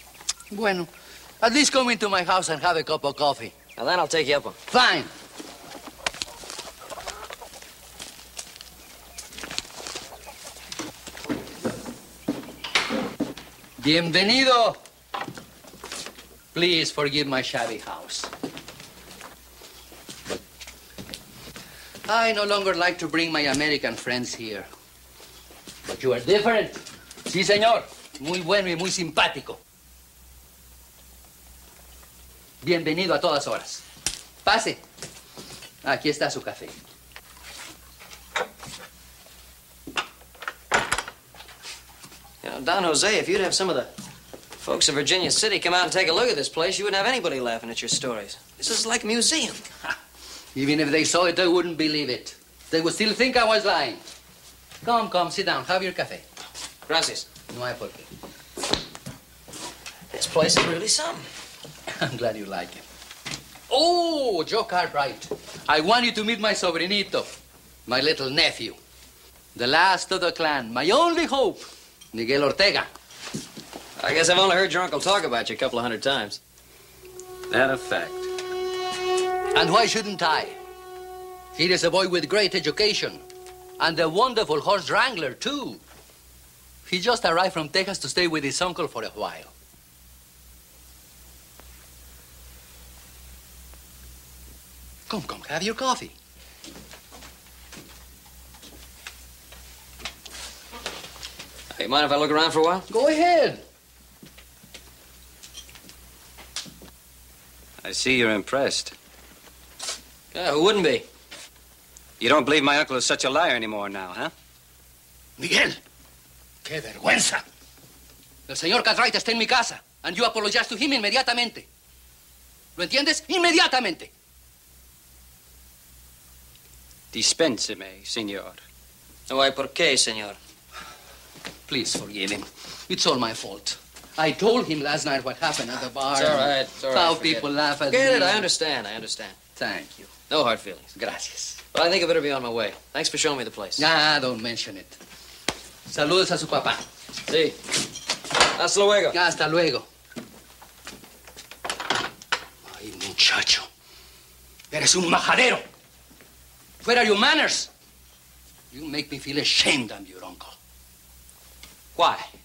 Bueno, at least come into my house and have a cup of coffee. Now, then I'll take you up on. Fine. Bienvenido. Please forgive my shabby house. I no longer like to bring my American friends here. But you are different. Sí, señor. Muy bueno y muy simpático. Bienvenido a todas horas. Pase. Aquí está su café. You know, Don Jose, if you'd have some of the folks of Virginia City come out and take a look at this place, you wouldn't have anybody laughing at your stories. This is like a museum. Even if they saw it, they wouldn't believe it. They would still think I was lying. Come, come, sit down. Have your café. Gracias. No hay por qué. This place is really some. I'm glad you like it. Oh, Joe Cartwright. I want you to meet my sobrinito, my little nephew. The last of the clan, my only hope, Miguel Ortega. I guess I've only heard your uncle talk about you a couple of hundred times. That a fact. And why shouldn't I? He is a boy with great education and a wonderful horse wrangler, too. He just arrived from Texas to stay with his uncle for a while. Come, come, have your coffee. Hey, mind if I look around for a while? Go ahead. I see you're impressed. Uh, yeah, who wouldn't be? You don't believe my uncle is such a liar anymore now, huh? Miguel, qué vergüenza. El señor Cartwright está en mi casa, and you apologize to him inmediatamente. ¿Lo entiendes? Inmediatamente. Dispenseme, senor. Why, por qué, señor? Please forgive him. It's all my fault. I told him last night what happened at the bar. It's all right, it's all right, How people laugh at Forget me. it, I understand, I understand. Thank you. No hard feelings. Gracias. But I think I better be on my way. Thanks for showing me the place. Ah, don't mention it. Saludos a su papá. Sí. Hasta luego. Hasta luego. Ay, muchacho. Eres un majadero. Where are your manners? You make me feel ashamed of your uncle. Why?